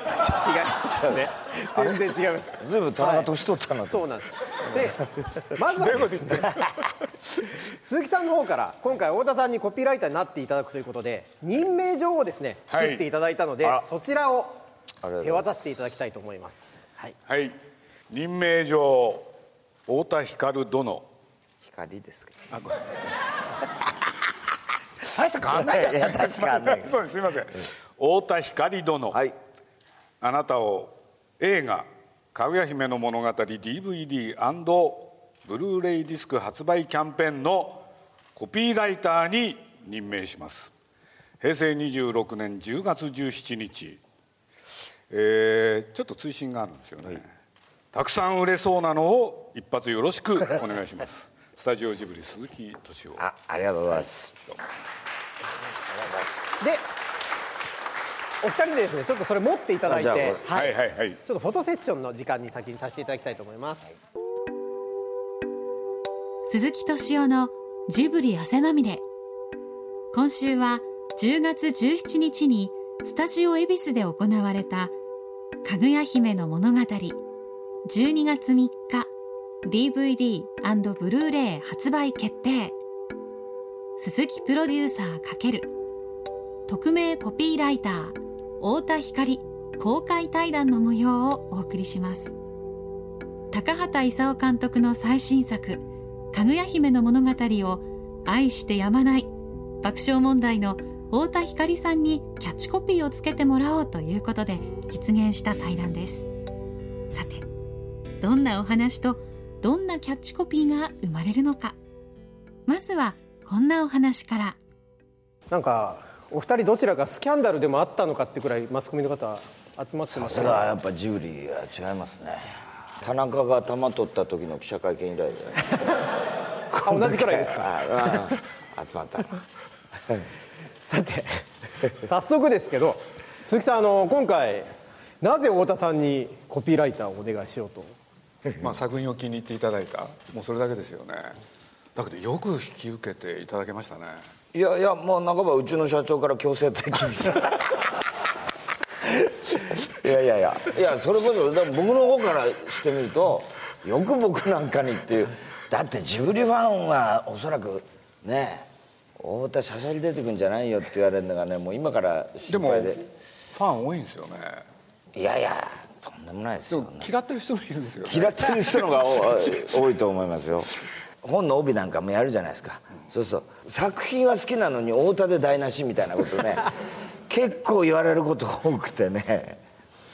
すね。全然違います。ずいぶん田中年取ったな、そうなんです。でまずはですね。鈴木さんの方から今回太田さんにコピーライターになっていただくということで任命状をですね作っていただいたので、はいそちらを手渡していただきたいと思います。はい。はい。任命状太田光殿。光ですけ大した変わんないじゃどいや確かにねそうです。すいません。太田光殿、はい。あなたを映画「かぐや姫の物語」DVD& ブルーレイディスク発売キャンペーンのコピーライターに任命します。平成26年10月17日、えーちょっと追伸があるんですよね、たくさん売れそうなのを一発よろしくお願いしますスタジオジブリ鈴木敏夫。あありがとうございます。でお二人でですねちょっとそれ持っていただいてあじゃあこはい。はいはいはい。ちょっとフォトセッションの時間に先にさせていただきたいと思います、鈴木敏夫のジブリ汗まみれ。今週は10月17日にスタジオ恵比寿で行われた「かぐや姫の物語」12月3日 DVD& ブルーレイ発売決定。鈴木プロデューサー×匿名コピーライター太田光公開対談の模様をお送りします。高畑勲監督の最新作「かぐや姫の物語」を愛してやまない爆笑問題の太田光さんにキャッチコピーをつけてもらおうということで実現した対談です。さてどんなお話とどんなキャッチコピーが生まれるのか。まずはこんなお話から。なんかお二人どちらかスキャンダルでもあったのかってくらいマスコミの方集まってますそれはやっぱジブリは違いますね。田中が玉取った時の記者会見以来だよねあ同じくらいですか？集まった。さて早速ですけど鈴木さんあの今回なぜ太田さんにコピーライターをお願いしようと まあ、作品を気に入っていただいた。もうそれだけですよね。だけどよく引き受けていただけましたね。いやいやもう半ばうちの社長から強制的に。いやいやいや。いやそれこそでも僕の方からしてみるとよく僕なんかにっていう。だってジブリファンはおそらくね太田しゃしゃり出てくんじゃないよって言われるのがねもう今からで。もフ心配でァン多いんですよね。いやいやとんでもないですでよも嫌ってる人もいるんですよね。嫌ってる人のが多 多いと思いますよ。本の帯なんかもやるじゃないですか、そうすると作品は好きなのに太田で台無しみたいなことね。結構言われることが多くてね。